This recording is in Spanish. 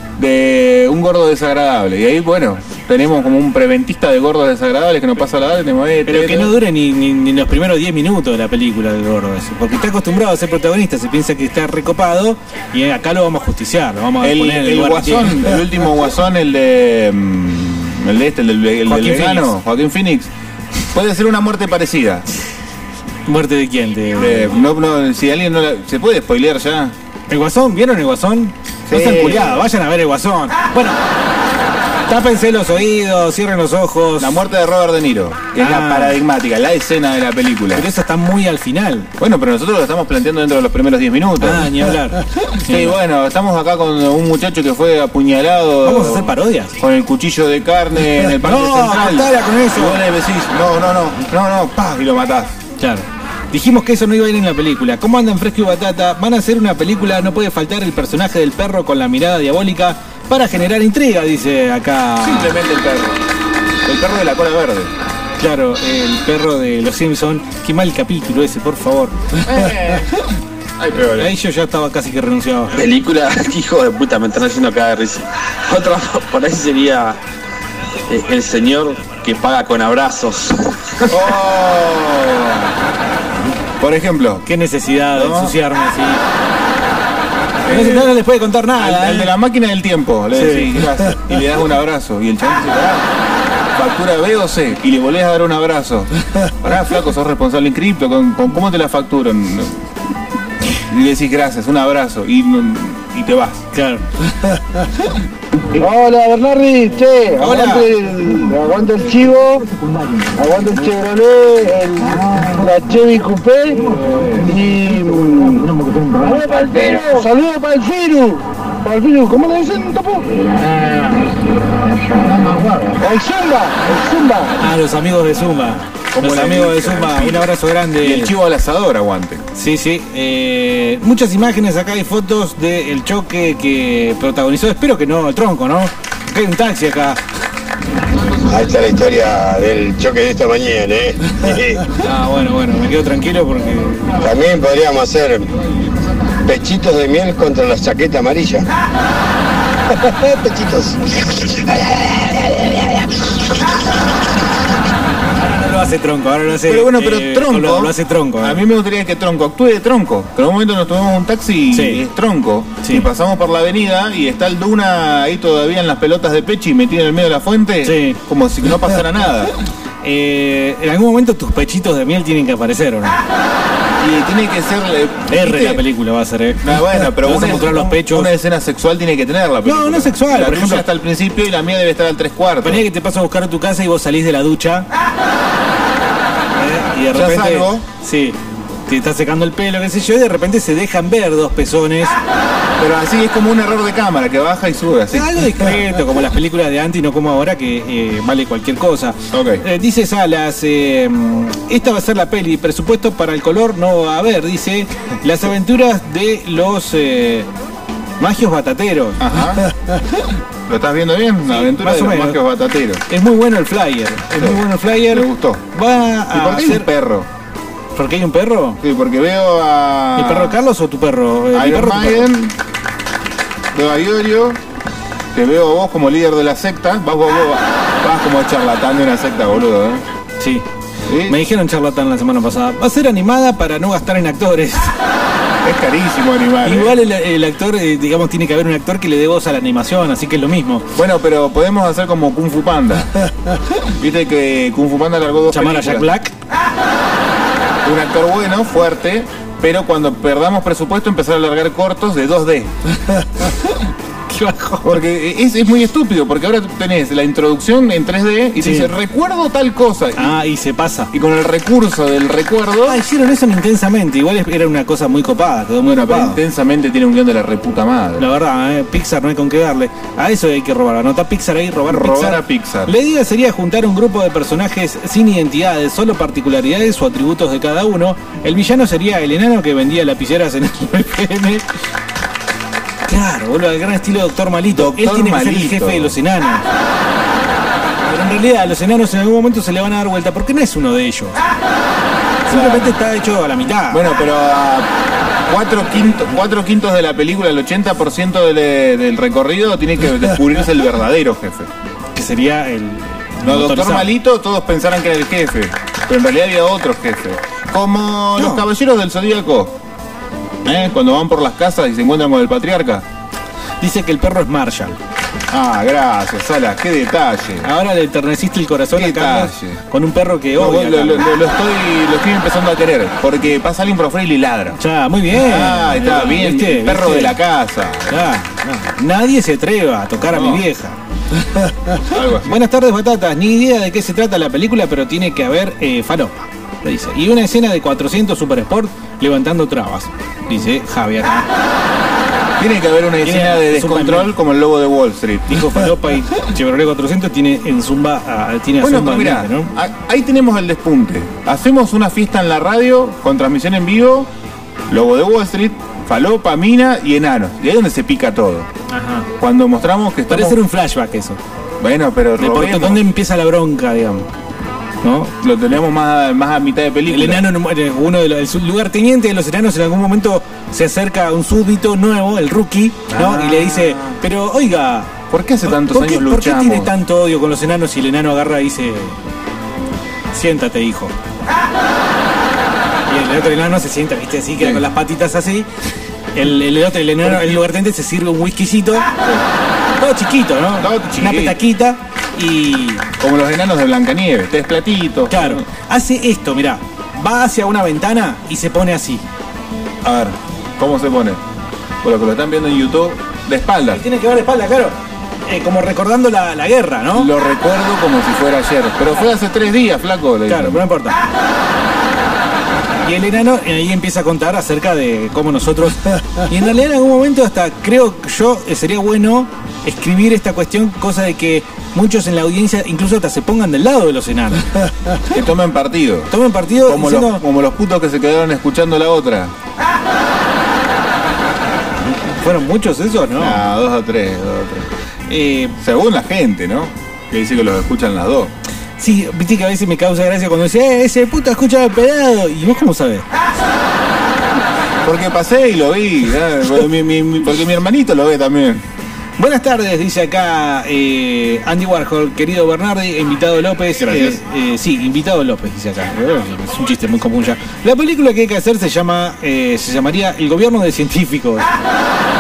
De un gordo desagradable. Y ahí, bueno, tenemos como un preventista de gordos desagradables que nos pasa la edad y eh, te mueve, Pero te- que no dure ni, ni- ni los primeros 10 minutos de la película del gordo ese, porque está acostumbrado a ser protagonista, se piensa que está recopado y acá lo vamos a justiciar, lo vamos a El, poner en el, el lugar que guasón, tiene. el último guasón, el de. mm, El de este, el del, el del Joaquín vegano, Phoenix. Joaquín Phoenix. Puede ser una muerte parecida. ¿Muerte de quién? De- Eh, no, no, si alguien no la- ¿Se puede spoilear ya? ¿El guasón? ¿Vieron el guasón? Sí. No sean culiados, vayan a ver el guasón. Bueno, tápense los oídos, cierren los ojos. La muerte de Robert De Niro, que es la Ah. paradigmática, la escena de la película. Pero eso está muy al final. Bueno, pero nosotros lo estamos planteando dentro de los primeros 10 minutos. Ah, ni hablar. Sí, bueno, estamos acá con un muchacho que fue apuñalado. Vamos a hacer parodias. Con el cuchillo de carne en el parque No, central. matala con eso. Y vos le decís, no, no, no, no, no, pa, y lo matás. Claro. Dijimos que eso no iba a ir en la película. ¿Cómo andan Fresco y Batata? Van a hacer una película, no puede faltar el personaje del perro con la mirada diabólica para generar intriga, dice acá. Simplemente el perro. El perro de la cola verde. Claro, el perro de los Simpson. Qué mal capítulo ese, por favor. Eh. Ay, peor. Ahí yo ya estaba casi que renunciado. Película, hijo de puta, me están haciendo cada risa. Otra por ahí sería eh, El señor que paga con abrazos. Oh. Por ejemplo, Qué necesidad de ¿No? Eh. ensuciarme así. No se- no, no les puede contar nada. al, al ¿eh? de la máquina del tiempo, le Sí. decís, gracias, y le das un abrazo. Y el chabón dice, pará, factura B o C, y le volvés a dar un abrazo. Pará, flaco, sos responsable en cripto, ¿con, con cómo te la facturan? Y le decís, gracias, un abrazo, y, no- y te vas. Claro. Hola Bernardi, che, Hola. aguante el, aguante el chivo, aguante el Chevrolet, el, la Chevy Coupé y... ¡Saludos para el Firu! ¡Saludos para el Firu! Para el Firu, ¿cómo le dicen, topo? El Zumba, el Zumba. Ah, los amigos de Zumba. Como los la amigos de mija, Zumba, sí. un abrazo grande. Y el chivo al asador aguante. Sí, sí. eh, muchas imágenes acá y fotos del choque que protagonizó. Espero que no el tronco, ¿no? Que hay un taxi acá. Ahí está la historia del choque de esta mañana, ¿eh? Ah, bueno, bueno, me quedo tranquilo porque. También podríamos hacer pechitos de miel contra la chaqueta amarilla. pechitos. Ahora lo hace tronco, ahora lo hace. Pero bueno, pero eh, tronco. Colón, Lo hace tronco. A mí me gustaría que Tronco actúe de Tronco. Que en un momento nos tomamos un taxi y Sí. es Tronco. Sí. Y pasamos por la avenida y está el Duna ahí todavía en las pelotas de Pechi metido en el medio de la fuente. Sí. Como si no pasara nada. Eh, en algún momento tus pechitos de miel tienen que aparecer, ¿o no? Y tiene que ser. eh, R Ah, ¿viste? la película va a ser, ¿eh? Ah, bueno, pero Vas a una, mostrar los un- pechos. una escena sexual tiene que tenerla. No, no es sexual, La por ejemplo. tuya está al principio y la mía debe estar al tres cuartos. Ponía que te paso a buscar a tu casa y vos salís de la ducha. ¿eh? Y de Ya repente. salgo. Sí. Te está secando el pelo, qué sé yo, y de repente se dejan ver dos pezones. Pero así es como un error de cámara que baja y sube. Así. Es Algo discreto, como las películas de antes y no como ahora que eh, vale cualquier cosa. Ok. Eh, dice Salas, eh, esta va a ser la peli, presupuesto para el color no va a haber, dice, las aventuras de los eh, magios batateros. Ajá. ¿Lo estás viendo bien? La aventura más de o los menos. magios batateros. Es muy bueno el flyer, es muy bueno el flyer. Me gustó. Va ¿Y por a qué hay un ser... perro? ¿Porque hay un perro? Sí, porque veo a. ¿El perro Carlos o tu perro? Eh, mi Iron perro, tu perro. Maiden, veo a Iorio, te veo a vos como líder de la secta, vas, vos, vos, vas como charlatán de una secta, boludo. ¿eh? Sí. ¿Sí? Me dijeron charlatán la semana pasada. Va a ser animada para no gastar en actores. Es carísimo animal. eh. Igual el, el actor, eh, digamos, tiene que haber un actor que le dé voz a la animación, así que es lo mismo. Bueno, pero podemos hacer como Kung Fu Panda. Viste que Kung Fu Panda largó dos Llamar a Jack películas. Un actor bueno, fuerte, pero cuando perdamos presupuesto empezar a largar cortos de 2D. Porque e-, es, es muy estúpido, porque ahora tenés la introducción en 3D Sí. y te dice recuerdo tal cosa. Ah, y se pasa. Y con el recurso del recuerdo. Ah, hicieron eso en intensamente. Igual es- era una cosa muy copada, quedó muy Bueno, pero copado. intensamente tiene un guión de la reputa madre. La verdad, eh, Pixar no hay con qué darle. A eso hay que robar. Anota Pixar ahí, robar, Robar Pixar. a Pixar. La idea sería juntar un grupo de personajes sin identidades, solo particularidades o atributos de cada uno. El villano sería el enano que vendía lapiceras en el FM. Claro, boludo, el gran estilo Doctor Malito. Él Doctor tiene que ser el Malito. jefe de los enanos. Pero en realidad a los enanos en algún momento se le van a dar vuelta porque no es uno de ellos. Simplemente está hecho a la mitad. Bueno, pero a cuatro, quinto- cuatro quintos de la película, el 80% del, del recorrido tiene que descubrirse el verdadero jefe. Que sería el. No, doctor motorizado. Malito, todos pensaran que era el jefe, pero en realidad había otro jefe. Como los caballeros del zodíaco. ¿eh? Cuando van por las casas y se encuentran con el patriarca. Dice que el perro es Marshall. Ah, gracias, Sala, qué detalle. Ahora le enterneciste el corazón Qué a Carlos detalle. con un perro que No, odia. vos lo, a lo- Carlos. lo- lo estoy, lo estoy empezando a querer, porque pasa alguien por afuera y le ladra. Ya, muy bien. Ah, está Eh, bien, ¿viste? perro ¿viste? de la casa. Ya, no. Nadie se atreva a tocar a No. mi vieja. Algo así. Buenas tardes, batatas. Ni idea de qué se trata la película, pero tiene que haber eh, falopa. lo Dice. Y una escena de 400 Super Sport levantando trabas. Dice Javier. Tiene que haber una Tiene escena de Superman. descontrol como el lobo de Wall Street. Dijo Falopa y Chevrolet 400 tiene en Zumba, ah, tiene a Bueno, Zumba pero mirá, ambiente, ¿no? a- ahí tenemos el despunte. Hacemos una fiesta en la radio con transmisión en vivo, lobo de Wall Street, falopa, mina y enanos. Y ahí es donde se pica todo. Ajá. Cuando mostramos que estamos... Parece ser un flashback eso. Bueno, pero De por robemos. dónde empieza la bronca, digamos. ¿No? lo tenemos más, más a mitad de El película. enano, no muere, uno de los, el lugarteniente de los enanos en algún momento se acerca a un súbdito nuevo, el rookie, ¿no? Ah. Y le dice, pero oiga, ¿Por qué hace tantos ¿por qué, años por qué luchamos? tiene tanto odio con los enanos y el enano agarra y dice, siéntate, hijo? Y el otro enano se sienta, viste, así, que Sí. con las patitas así. El, el otro, el enano, el lugarteniente se sirve un whiskycito, todo chiquito, ¿no? Todo Una chiquito. petaquita y Como los enanos de Blancanieves, tres platitos. Claro, hace esto, mirá. Va hacia una ventana y se pone así. A ver, ¿cómo se pone? Por lo que lo están viendo en YouTube, de espaldas. Tiene que ver la espalda, claro. Eh, como recordando la, la guerra, ¿no? Lo recuerdo como si fuera ayer. Pero fue hace tres días, flaco. le Claro, pero digo. no importa. Y el enano eh, ahí empieza a contar acerca de cómo nosotros. Y en realidad en algún momento hasta creo que yo eh, sería bueno escribir esta cuestión, cosa de que muchos en la audiencia incluso hasta se pongan del lado de los enanos. Que tomen partido. Tomen partido Como diciendo, los, como los putos que se quedaron escuchando la otra. fueron muchos esos, ¿no? Ah, dos o tres, dos o tres. Eh, Según la gente, ¿no? Que dice que los escuchan las dos. Sí, viste que a veces me causa gracia cuando dice, "Eh, ese puto escucha el pelado. ¿Y vos cómo sabés? Porque pasé y lo vi. ¿eh? Porque, mi, mi- mi- porque mi hermanito lo ve también. Buenas tardes, dice acá eh, Andy Warhol, querido Bernardi, invitado López. Gracias. Eh, eh, sí, invitado López, dice acá. Eh, Es un chiste muy común ya. La película que hay que hacer se llama, eh, se llamaría El gobierno de científicos.